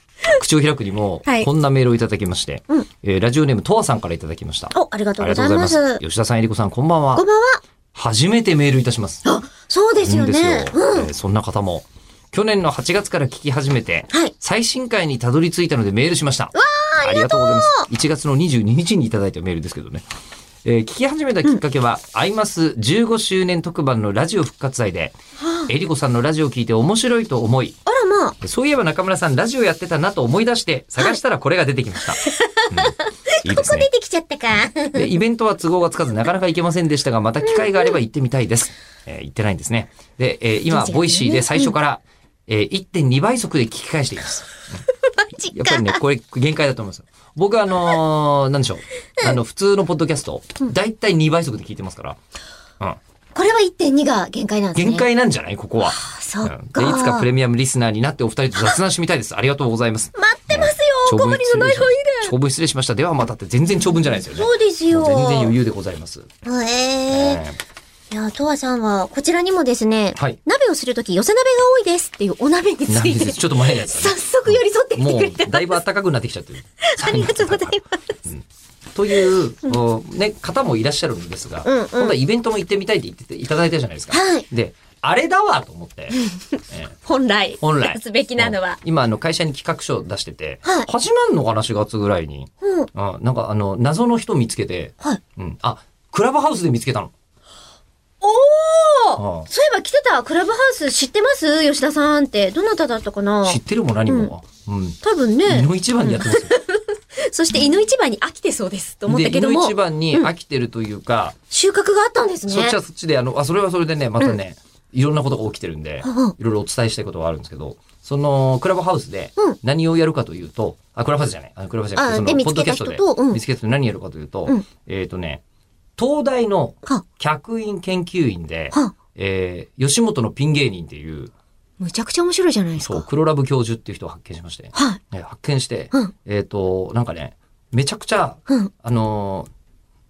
口を開くにもはい、こんなメールをいただきまして、うんえーラジオネームとわさんからいただきました。お、ありがとうございます。ありがとうござい吉田さん、えりこさん、こんばんこんは。ばん初めてメールいたします。は。あ、そうですよいいんね。ですようん。えーそんな方も。去年の8月から聞き始めて、はい最新回にたどり着いたのでメールしました。ありがとうございます。1月の22日にいただいたメールですけどね。えー聞き始めたきっかけは、アイマス15周年特番のラジオ復活祭で、はあ、えりこさんのラジオを聞いて面白いと思い、あらまあ。そういえば中村さんラジオやってたなと思い出して、探したらこれが出てき ました。うんいいでこすこね出。てきちゃったか。でイベントは都合がつかずなかなか行けませんでしたがまた機会があれば行ってみたいです、えー行ってないんですねで、えー今全然違うねボイシーで最初から、えー1.2倍速で聞き返していますマジやっぱか り。ねこれ限界だと思いますよ僕はあのーなんでしょうあの普通のポッドキャストだいたい2倍速で聞いてますから、うん、これは1.2が限界なんですね。限界なんじゃないここは、あ。うそっん、か。でいつかプレ待ミアムリスナーになってお二人と雑談してみたいですありがとうございますってますよ。お長困文りのない範囲で。長文失礼しましたではまたって全然長文じゃないですよねそうですよ。もう全然余裕でございます、えええーいや、とわさんは、こちらにもですね、はい鍋をするとき、寄せ鍋が多いですっていうお鍋につないいでて、 す。ちょっと前のやつだ早ね。速寄り添ってきてもくれてう、だいぶます。暖かくなってきちゃってる。 ありがとうございます。す。という、おね、方もいらっしゃるんですが、うんうん今度はイベントも行ってみたいって言ってていただいたじゃないですか。はいで、あれだわと思って、ええ本 来、本来。出すべきなのは。うん今、あの、会社に企画書を出してて、はい始まんのかな、4月ぐらいに。うん。あなんか、あの、謎の人見つけて、はい。うん。あ、クラブハウスで見つけたの。おああーそういえば来てた、クラブハウス知ってます吉田さんって。どなただったかな知ってるも何も。うん。多分胃ね。の一番にやってますよ。そして、犬一番に飽きてそうです。と思っで、たけ胃どのも一、番に飽きてるというか、収穫があったんですね。そっちはそっちで、あの、あ、それはそれでね、またね、いろんなことが起きてるんでうんうん、いろいろお伝えしたいことはあるんですけど、その、クラブハウスでうん何をやるかというと、あ、クラブハウスじゃない、あのクラブハウスじゃなくあて、そでの、見ポつッドけキたャスト人とでうん見つけた人何やるかというとうん、えっとね、東大のは、客員研究員では、えー吉本のピン芸人っていう、むちゃくちゃ面白いじゃないですそう、か。黒ラブ教授っていう人を発見しまして、はい。えー発見してうん、えっと、なんかね、めちゃくちゃ、うん。あの